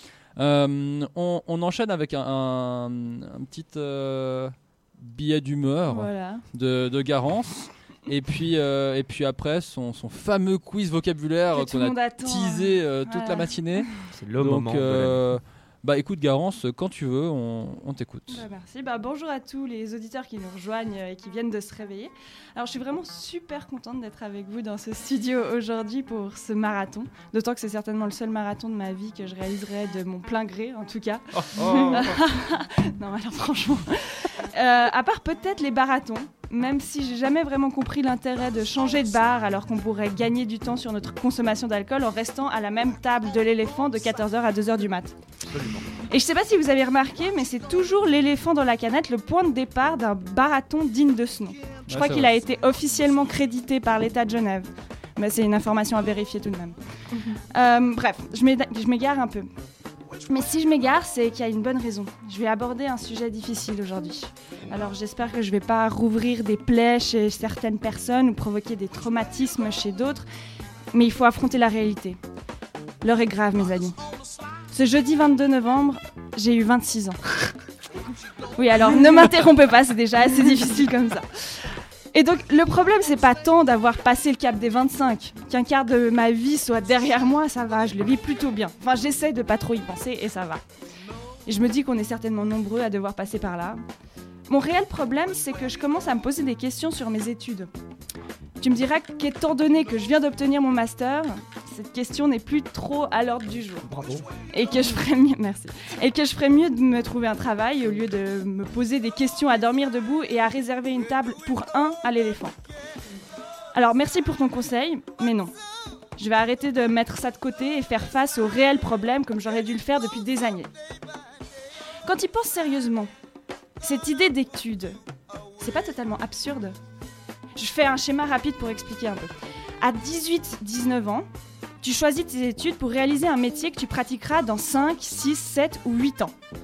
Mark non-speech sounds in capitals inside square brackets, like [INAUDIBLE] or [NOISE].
Euh, on, on enchaîne avec un, un, un petit euh, billet d'humeur Voilà. de, de Garance. Et puis, euh, et puis après, son, son fameux quiz vocabulaire Que tout le qu'on monde a attend. hein. teasé euh, toute la Voilà. matinée. [LAUGHS] C'est le Donc, moment. de la- euh, bah écoute, Garance, quand tu veux, on, on t'écoute. Bah, merci. Bah, bonjour à tous les auditeurs qui nous rejoignent euh, et qui viennent de se réveiller. Alors, je suis vraiment super contente d'être avec vous dans ce studio aujourd'hui pour ce marathon. D'autant que c'est certainement le seul marathon de ma vie que je réaliserai de mon plein gré, en tout cas. [LAUGHS] non, alors franchement. Euh, à part peut-être les marathons, même si j'ai jamais vraiment compris l'intérêt de changer de bar alors qu'on pourrait gagner du temps sur notre consommation d'alcool en restant à la même table de l'éléphant de 14h à 2h du mat. Et je sais pas si vous avez remarqué, mais c'est toujours l'éléphant dans la canette le point de départ d'un marathon digne de ce nom. Je Ouais, crois c'est qu'il vrai. a été officiellement crédité par l'État de Genève. mais c'est une information à vérifier tout de même. Euh, bref, je m'éda- je m'égare un peu. Mais si je m'égare, c'est qu'il y a une bonne raison. Je vais aborder un sujet difficile aujourd'hui. Alors j'espère que je vais pas rouvrir des plaies chez certaines personnes ou provoquer des traumatismes chez d'autres, mais il faut affronter la réalité. L'heure est grave, mes amis. Ce jeudi 22 novembre, j'ai eu 26 ans. [LAUGHS] Oui, alors ne m'interrompez pas, c'est déjà assez difficile comme ça. Et donc le problème, c'est pas tant d'avoir passé le cap des 25, qu'un quart de ma vie soit derrière moi, ça va, je le vis plutôt bien. Enfin, j'essaie de pas trop y penser et ça va. Et je me dis qu'on est certainement nombreux à devoir passer par là. Mon réel problème, c'est que je commence à me poser des questions sur mes études. Tu me diras qu'étant donné que je viens d'obtenir mon master, cette question n'est plus trop à l'ordre du jour Bravo. et que je ferais mieux, [LAUGHS] merci, et que je ferais mieux de me trouver un travail au lieu de me poser des questions à dormir debout et à réserver une table pour un à l'éléphant. Alors merci pour ton conseil, mais non. Je vais arrêter de mettre ça de côté et faire face aux réels problèmes comme j'aurais dû le faire depuis des années. Quand il pense sérieusement, cette idée d'étude, c'est pas totalement absurde. Je fais un schéma rapide pour expliquer un peu. À 18-19 ans, tu choisis tes études pour réaliser un métier que tu pratiqueras dans 5, 6, 7 ou 8 ans.